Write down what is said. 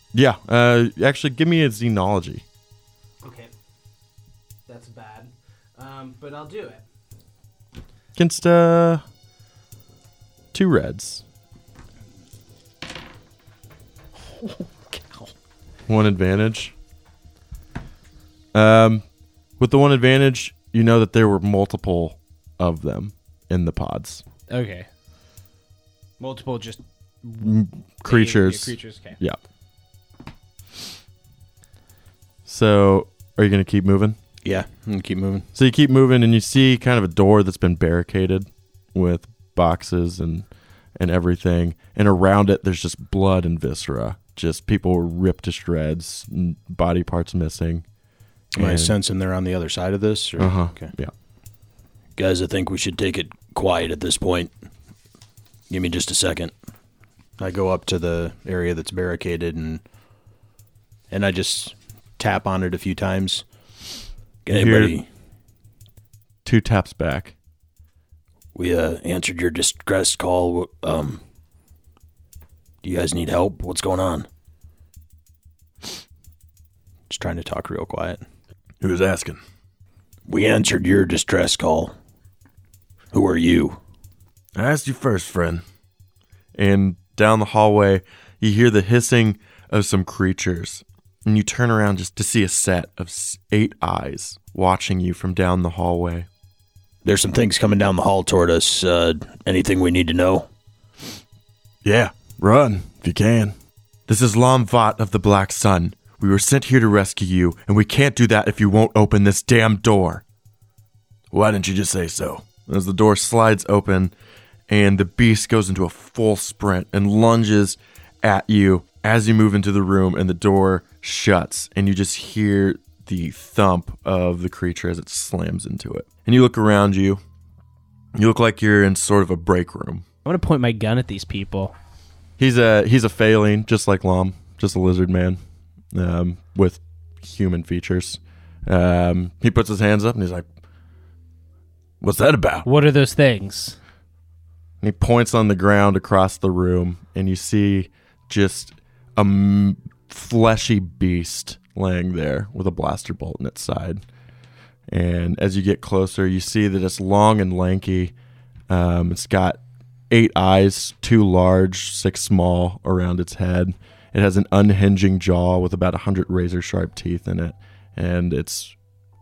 Yeah. Uh, actually, give me a xenology. Okay. That's bad. Um, but I'll do it. against uh two reds. One advantage. Um, with the one advantage, you know that there were multiple of them in the pods. Okay. Multiple just Creatures. creatures. Okay. Yeah. So, are you going to keep moving? Yeah, and keep moving. So you keep moving and you see kind of a door that's been barricaded with boxes and and everything. And around it there's just blood and viscera. Just people were ripped to shreds, n- body parts missing. Am I And- sensing they're on the other side of this? Or? Uh-huh. Okay. Yeah. Guys, I think we should take it quiet at this point. Give me just a second. I go up to the area that's barricaded and and I just tap on it a few times. Can You hear- anybody Two taps back. We uh, answered your distress call. Um, do you guys need help? What's going on? Just trying to talk real quiet. Who's asking? We answered your distress call. Who are you? I asked you first, friend. And down the hallway, you hear the hissing of some creatures. And you turn around just to see a set of s- eight eyes watching you from down the hallway. There's some things coming down the hall toward us. Uh, anything we need to know? Yeah, run if you can. This is Lomvat of the Black Sun. We were sent here to rescue you, and we can't do that if you won't open this damn door. Why didn't you just say so? As the door slides open, and the beast goes into a full sprint and lunges at you as you move into the room, and the door shuts, and you just hear the thump of the creature as it slams into it. And you look around you. You look like you're in sort of a break room. I'm gonna point my gun at these people. He's a he's a failing, just like Lom, just a lizard man, um, with human features. Um, he puts his hands up and he's like, "What's that about?" What are those things? And he points on the ground across the room, and you see just a m- fleshy beast laying there with a blaster bolt in its side. And as you get closer, you see that it's long and lanky. Um, it's got eight eyes, two large, six small around its head. It has an unhinging jaw with about 100 razor sharp teeth in it. And its,